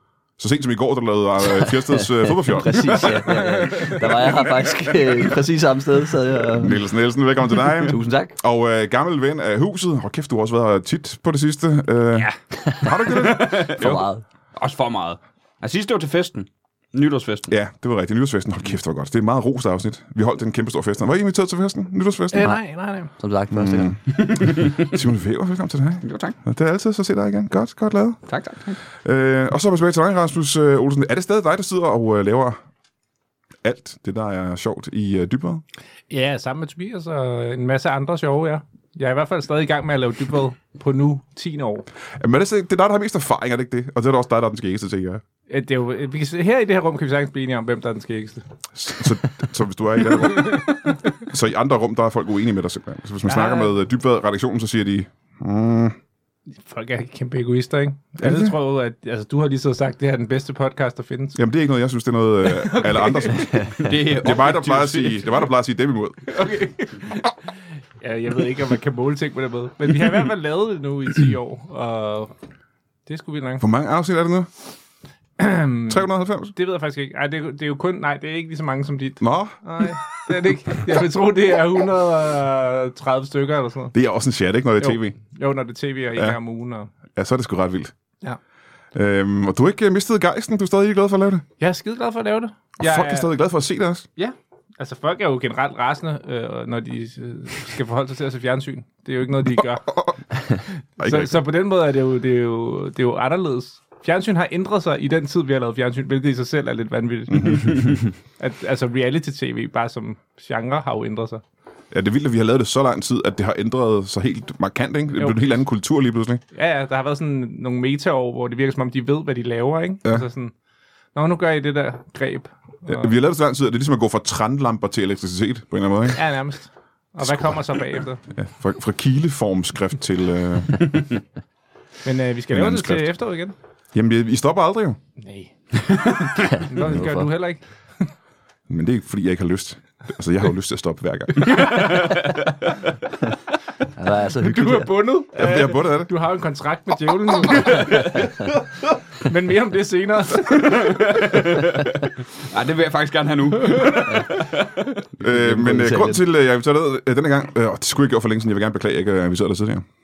Så sent som i går, der lavede øh, Fjersteds øh, fodboldfjold. Præcis, ja. ja, ja. Der var jeg her faktisk øh, præcis samme sted, sad jeg. og- Niels Nielsen, velkommen til dig. Tusind tak. Og øh, gammel ven af huset. Hold kæft, du har også været her tit på det sidste. Øh, ja. Har du ikke det? For meget. Også for meget. Altså, sidst det var til festen. Nytårsfesten. Ja, det var rigtigt. Nytårsfesten, hold kæft, det var godt. Det er et meget rost afsnit. Vi holdt en kæmpe stor fest. Var I inviteret til festen? Nytårsfesten? Øh, Ja. nej, nej, nej. Som sagt, første gang. Simon Væver, velkommen til dig. Jo, tak. Det er altid så se dig igen. Godt, godt lavet. Tak, tak, tak. Øh, og så er vi tilbage til dig, Rasmus øh, Olsen. Er det stadig dig, der sidder og øh, laver alt det, der er sjovt i øh, dybere? Ja, sammen med Tobias og en masse andre sjove, ja. Jeg er i hvert fald stadig i gang med at lave dybvad på nu 10 år. Men er det, så- det er dig, der har mest erfaring, er det ikke det? Og det er da også dig, der er den skæggeste, tænker jeg. Øh, Det er jo, vi kan, se- her i det her rum kan vi sagtens blive enige om, hvem der er den skæggeste. Så, så, så hvis du er i det her rum. Så i andre rum, der er folk uenige med dig simpelthen. Så hvis man Ja. snakker med øh, dybvad-redaktionen, så siger de... Mm, Folk er kæmpe egoister, ikke? Alle det? tror jo, at altså, du har lige så sagt, at det her er den bedste podcast, der findes. jamen, det er ikke noget, jeg synes, det er noget, øh, alle andre synes. Det er, Det er mig, der plejer at sige, det var, der plejer at sige dem imod. Ja, jeg ved ikke, om man kan måle ting på den måde. Men vi har i hvert fald lavet det nu i 10 år, og det skulle vi langt. Hvor mange afsnit er det nu? 390? Det ved jeg faktisk ikke. Ej, det, er- det er jo kun... Nej, det er ikke lige så mange som dit. Nå, Nej, det er det ikke. Jeg vil tro, det er 130 stykker eller sådan noget. det er også en chat, ikke, når det er tv? Jo, når det er tv og en Ja. gang om ugen. Og... Ja, så er det sgu ret vildt. Ja. Øhm, og du har ikke øh, mistet gejsten, du er stadig glad for at lave det. Jeg er skide glad for at lave det. Og Jeg folk er stadig glad for at se det også. Ja, altså folk er jo generelt rasende, øh, når de øh, skal forholde sig til at se fjernsyn. Det er jo ikke noget, de gør. Ej, ikke Så, rigtigt. så på den måde er det, jo, det, er jo, det er jo anderledes. Fjernsyn har ændret sig i den tid, vi har lavet fjernsyn, hvilket i sig selv er lidt vanvittigt. at, altså reality-tv, bare som genre, har jo ændret sig. Ja, det er vildt, at vi har lavet det så lang tid, at det har ændret sig helt markant, ikke? Det Jo. blev en helt anden kultur lige pludselig. Ja, ja, der har været sådan nogle metaår, hvor det virker som om, de ved, hvad de laver, ikke? Ja. Altså sådan, Nå, nu gør I det der greb. Og, Ja. Vi har lavet det så lang tid, at det er ligesom at gå fra trænlamper til elektricitet, på en eller anden måde, ikke? Ja, nærmest. Og hvad kommer så bagefter? Ja, fra, fra kileformskrift til... Øh... Men øh, vi skal En lave anden det til skrift. efteråret igen. Jamen, I- I stopper aldrig jo. Nej. Nå, det gør Hvorfor? du heller ikke. Men det er ikke, fordi jeg ikke har lyst. Altså, jeg har jo lyst til at stoppe hver gang. Ja, det er altså hyggeligt. Du er bundet. Jeg bliver bundet af det. Du har jo en kontrakt med djævlen nu. Men mere om det senere. Nej, det vil jeg faktisk gerne have nu. Øh, men øh, Italien. grund til, at jeg inviterede dig øh, denne gang... Øh, åh, det skulle jeg gøre for længe siden. Jeg vil gerne beklage, at jeg ikke har inviteret dig tidligere.